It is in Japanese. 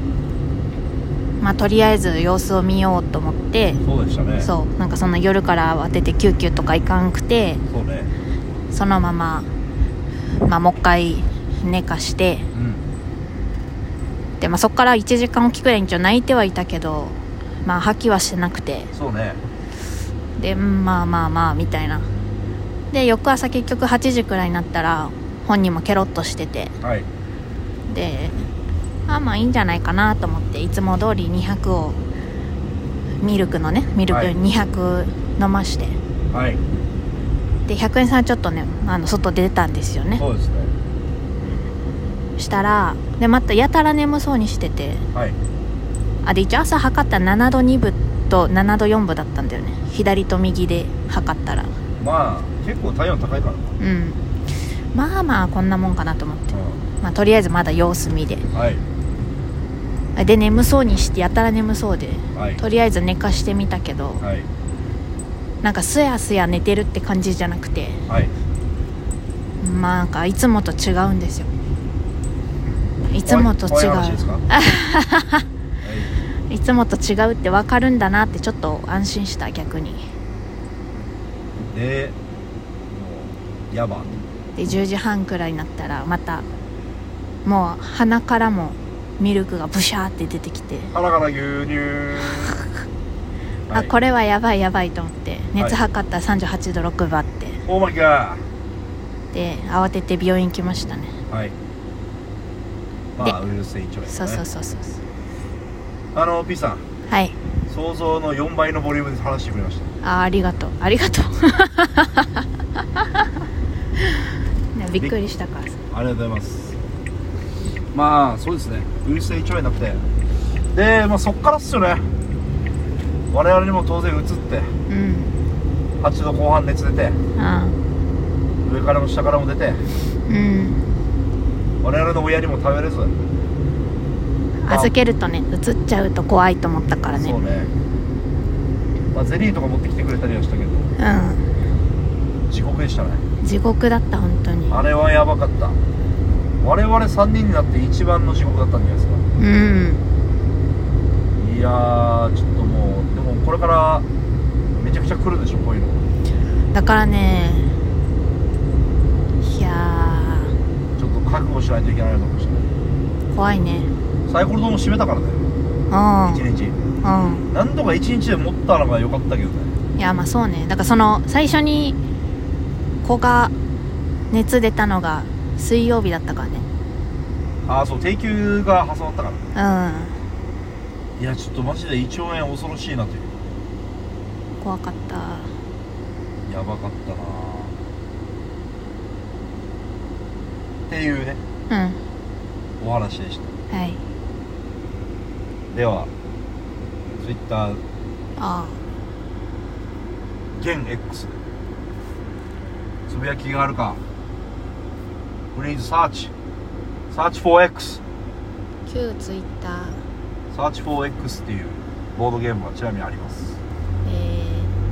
まあ、とりあえず様子を見ようと思ってそうでしたねうそうなんかその夜から慌てて救急とか行かんくてそうねそのまま、まあ、もう一回寝かして。うんで、まあ、そこから1時間おきくらいに一応泣いてはいたけど、まあ、吐きはしてなくてそうねでうんまあまあまあみたいなで翌朝結局8時くらいになったら本人もケロッとしててはいであまあいいんじゃないかなと思っていつも通り200をミルクのねミルクはい200飲まして、はいで100円さんちょっとねあの外出たんですよねそうですねしたらでまたやたら眠そうにしててはいあで一応朝測ったら7度2分と7度4分だったんだよね左と右で測ったらまあ結構体温高いからうんまあまあこんなもんかなと思って、なまあ、とりあえずまだ様子見でうんはいで眠そうにしてやたら眠そうではいとりあえず寝かしてみたけどはいなんかすやすや寝てるって感じじゃなくてはいまあなんかいつもと違うんですよいつもと怖い怖い違話です かはい、ういつもと違うって分かるんだなってちょっと安心した逆にでもうやばで10時半くらいになったらまたもう鼻からもミルクがブシャーって出てきて、腹から牛乳 あこれれはやばいやばいと思ってい熱測ったら38度6分あってオーマイガーで慌てて病院来ましたねはい。まあ、ウイルス性胃腸炎、ね。そうそうそうそうあの、P さん、はい想像の4倍のボリュームで話してくれましあありがとう ありがとうねびっくりしたからた。ありがとうございます。まあ、そうですね。ウイルス性胃腸炎なくて。で、まあ、そっからっすよね。我々にも当然移って、うん8度後半熱出て、あ上からも下からも出て、ーうん我々の親にも食べれず。預けるとね移っちゃうと怖いと思ったからねそうね。まあ、ゼリーとか持ってきてくれたりはしたけど、う地獄でしたね。ん地獄だった本当にあれはやばかった。我々3人になって一番の地獄だったんじゃないですか。うんいやーちょっともうでもこれからめちゃくちゃ来るでしょこういうのだからねいやちょっと覚悟しないといけないのかもしれないー怖いねサイコロドーム閉めたからねうん1日うん何度か1日で持ったのが良かったけどねいやまあそうねだからその最初に子が熱出たのが水曜日だったからねああそう定休が挟まったからういやちょっとマジで胃腸炎恐ろしいなというん怖かったやばかったなっていうねうんお話でしたはいでは Twitter あ現 X つぶやきがあるか Please search Search for X あ旧ツイッター Search for X っていうボードゲームはちなみにありますえ